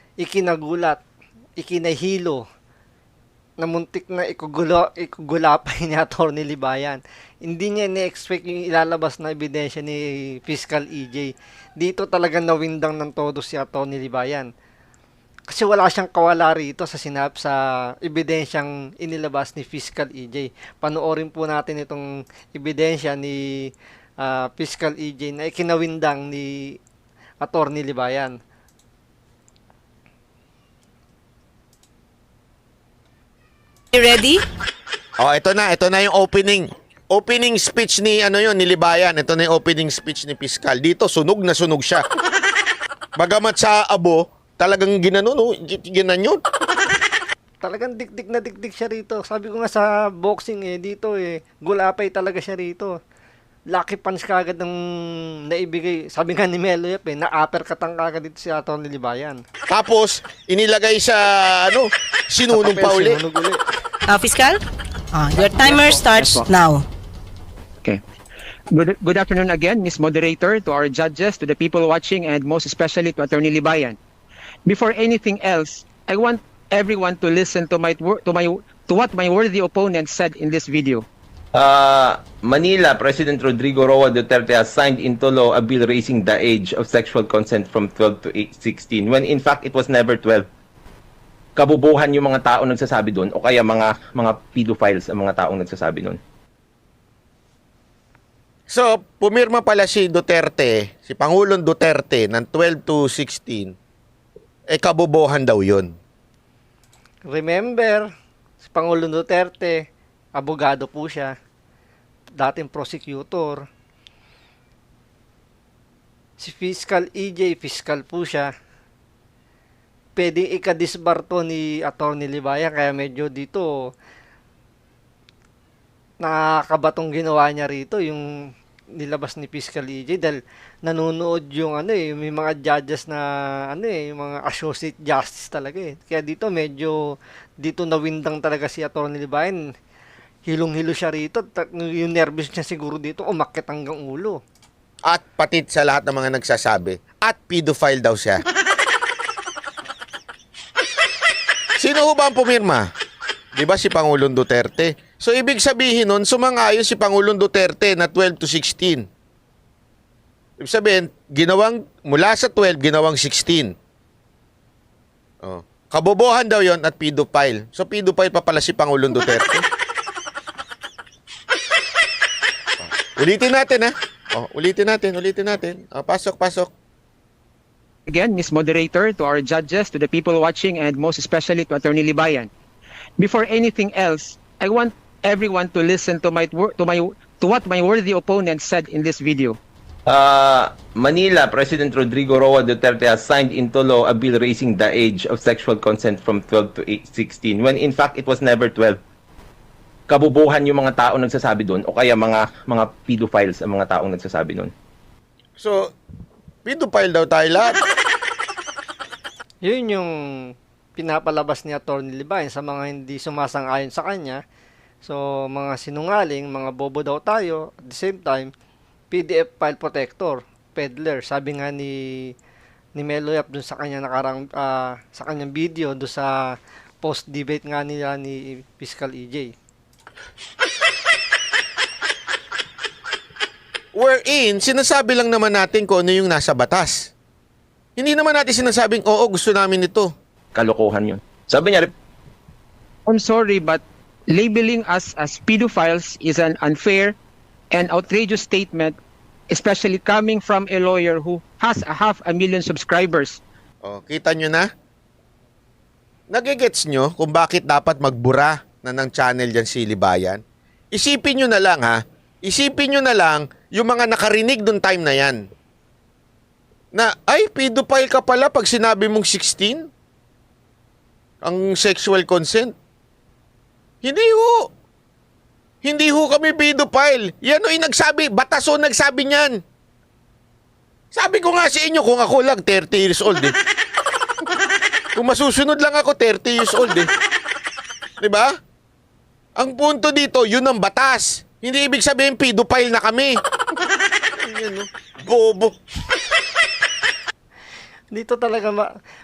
ikinagulat, ikinahilo, na muntik na ikugulo, ikugulapay ni Atty. Libayan. Hindi niya ni-expect yung ilalabas na ebidensya ni Fiscal EJ. Dito talaga nawindang ng todo si Atty. Libayan kasi wala siyang kawala rito sa sinap sa ebidensyang inilabas ni Fiscal EJ. Panoorin po natin itong ebidensya ni ah, Fiscal EJ na ikinawindang ni Attorney Libayan. You ready? Oh, ito na, ito na yung opening. Opening speech ni ano yon ni Libayan. Ito na yung opening speech ni Piskal. Dito sunog na sunog siya. Bagamat sa abo, talagang ginanon, oh, gi- ginanyon. Talagang dikdik na dikdik siya rito. Sabi ko nga sa boxing eh, dito eh, gulapay talaga siya rito. Lucky punch kagad ng naibigay. Sabi nga ni Melo Yap eh, na-uppercut ang kagad dito si Atty. Libayan. Tapos, inilagay sa ano, sinunong pa uli. Sinunog uli. Uh, fiscal? Ah, your timer starts Yes, now. Okay. Good, good afternoon again, Ms. Moderator, to our judges, to the people watching, and most especially to Attorney Libayan. Before anything else, I want everyone to listen to my to my to what my worthy opponent said in this video. Uh, Manila, President Rodrigo Roa Duterte has signed into law a bill raising the age of sexual consent from 12 to 8, 16 when in fact it was never 12. Kabubuhan yung mga tao nagsasabi doon o kaya mga mga pedophiles ang mga taong nagsasabi doon. So, pumirma pala si Duterte, si Pangulong Duterte ng 12 to 16. Eh, kabobohan daw yun. Remember, si Pangulong Duterte, abogado po siya, dating prosecutor. Si Fiscal EJ, fiscal po siya. Pwedeng ikadisbarto ni Atty. Libayan, kaya medyo dito nakakabatong ginawa niya rito yung nilabas ni Fiscal EJ dahil nanonood yung ano eh, may mga judges na ano eh, yung mga associate justice talaga eh. Kaya dito medyo dito nawindang talaga si Atty. Libayan. Hilong-hilo siya rito. Yung nervous niya siguro dito umakyat hanggang ulo. At pati sa lahat ng mga nagsasabi. At pedophile daw siya. Sino ho ba ang pumirma? Di ba si Pangulong Duterte? So ibig sabihin nun, sumangayon si Pangulong Duterte na 12 to 16. Ibig sabihin, ginawang, mula sa 12, ginawang 16. Oh. Kabobohan daw yon at pedophile. So pedophile pa pala si Pangulong Duterte. Oh. Ulitin natin ha. Oh, ulitin natin, ulitin natin. Oh, pasok, pasok. Again, Ms. Moderator, to our judges, to the people watching, and most especially to Attorney Libayan. Before anything else, I want everyone to listen to my to my to what my worthy opponent said in this video. Uh, Manila, President Rodrigo Roa Duterte has signed into law a bill raising the age of sexual consent from 12 to 8, 16 when in fact it was never 12. Kabubuhan yung mga tao nagsasabi doon o kaya mga mga pedophiles ang mga taong nagsasabi doon. So, pedophile daw tayo lahat. Yun yung pinapalabas ni Atty. Libayan sa mga hindi sumasang-ayon sa kanya. So, mga sinungaling, mga bobo daw tayo. At the same time, PDF file protector, peddler. Sabi nga ni ni Melo Yap dun sa kanya nakarang ah, sa kanyang video dun sa post debate nga nila ni Fiscal EJ. Wherein, sinasabi lang naman natin kung ano yung nasa batas. Hindi naman natin sinasabing, oo, gusto namin ito. Kalokohan yun. Sabi niya, I'm sorry, but labeling us as pedophiles is an unfair and outrageous statement, especially coming from a lawyer who has a half a million subscribers. Oh, kita nyo na? Nagigets nyo kung bakit dapat magbura na ng channel dyan si Libayan? Isipin nyo na lang ha, isipin nyo na lang yung mga nakarinig dun time na yan. Na, ay, pedophile ka pala pag sinabi mong 16? Ang sexual consent? Hindi ho. Hindi ho kami pedophile. Yan o yung nagsabi, bataso nagsabi niyan. Sabi ko nga sa inyo kung ako lang 30 years old eh. Kung masusunod lang ako, 30 years old eh. 'Di ba? Ang punto dito, yun ang batas. Hindi ibig sabihin pedophile na kami. Yan, no? Bobo. Dito talaga ma...